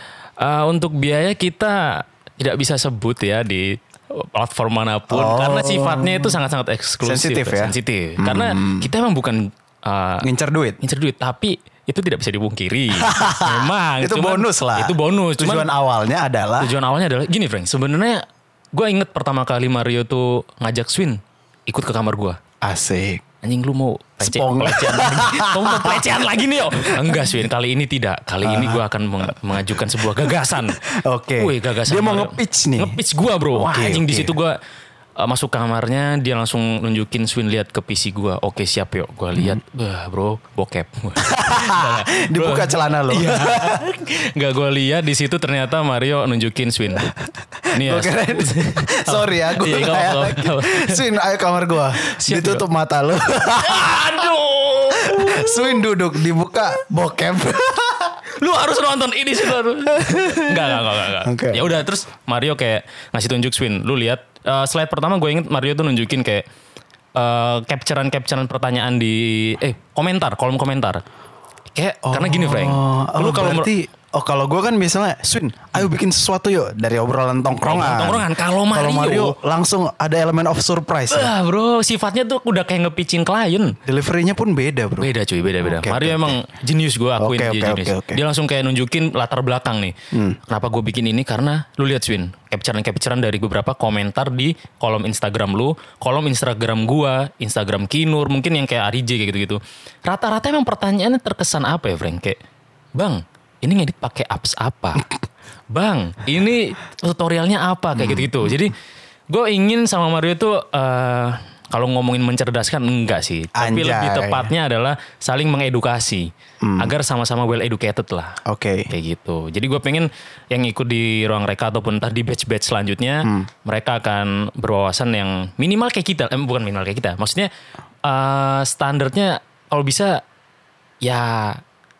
Eh, untuk biaya kita tidak bisa sebut ya di platform manapun Oh. karena sifatnya itu sangat-sangat eksklusif, Sensitif ya? Hmm. sensitif. Karena kita emang bukan eh, Ngincer duit. ngincer duit tapi itu tidak bisa dipungkiri memang itu Ah, cuman- bonus lah. itu bonus cuman Tujuan awalnya adalah tujuan awalnya adalah gini Frank sebenarnya gue inget pertama kali Mario tuh ngajak Swin ikut ke kamar gue asik. anjing lu mau pece, Spong. pelecehan lagi kamu mau pelecehan lagi nih yo enggak Swin kali ini tidak kali ini gue akan meng- mengajukan sebuah gagasan Oke. Wih, gagasan Dia mau Mario. nge-pitch nih. nge-pitch gue bro Wah, Oke, anjing di oke. situ gue masuk kamarnya dia langsung nunjukin Swin lihat ke PC gue oke siap yuk gue lihat Mm-hmm. Wah, bro bokep Dibuka celana lo. Iya. Nggak gue lihat di situ ternyata Mario nunjukin Swin. Nih ya. Gue keren. Sorry ya, gue Iya, nggak kayak apa-apa, lagi. nggak apa-apa. Swin, ayo kamar gua. Siap, Ditutup mata lu. Aduh. Swin duduk, dibuka bokep. Lu harus nonton ini sih baru. Enggak, enggak, enggak, enggak. Oke. Ya udah terus Mario kayak ngasih tunjuk Swin. Lu lihat eh, slide pertama gue inget Mario tuh nunjukin kayak eh capturean-capturean pertanyaan di eh komentar, kolom komentar. Kayak karena gini Frank. Oh, lu Hmm. berarti Oh kalau gue kan biasanya Swin ayo bikin sesuatu yuk Dari obrolan tongkrongan Tongkrongan. Kalau Mario- langsung ada elemen of surprise ya. Wah bro, sifatnya tuh udah kayak ngepicin klien. Deliverynya pun beda bro Beda cuy, beda beda. Oke, Mario oke, emang jenius gue akuin Oke, dia oke, jenius. oke, Hmm. oke. Dia langsung kayak nunjukin latar belakang nih. Kenapa gue bikin ini karena lu lihat Swin, capturean-capturean dari beberapa komentar di kolom Instagram lu, kolom Instagram gua, Instagram Kinur, mungkin yang kayak Arije kayak gitu-gitu. Rata-rata emang pertanyaannya terkesan apa ya, Frank? Kayak, "Bang, ini ngedit pakai apps apa?" "Bang, ini tutorialnya apa?" Hmm. kayak gitu-gitu. Jadi gue ingin sama Mario tuh eh, kalau ngomongin mencerdaskan enggak sih, tapi lebih Anjay. tepat Nya adalah saling mengedukasi agar sama-sama well educated lah. Hmm. Oke Kayak gitu. Jadi gue pengen yang ikut di ruang reka ataupun entah di batch-batch selanjutnya, Hmm. mereka akan berwawasan yang minimal kayak kita, eh, bukan minimal kayak kita. Maksudnya eh, standarnya kalau bisa ya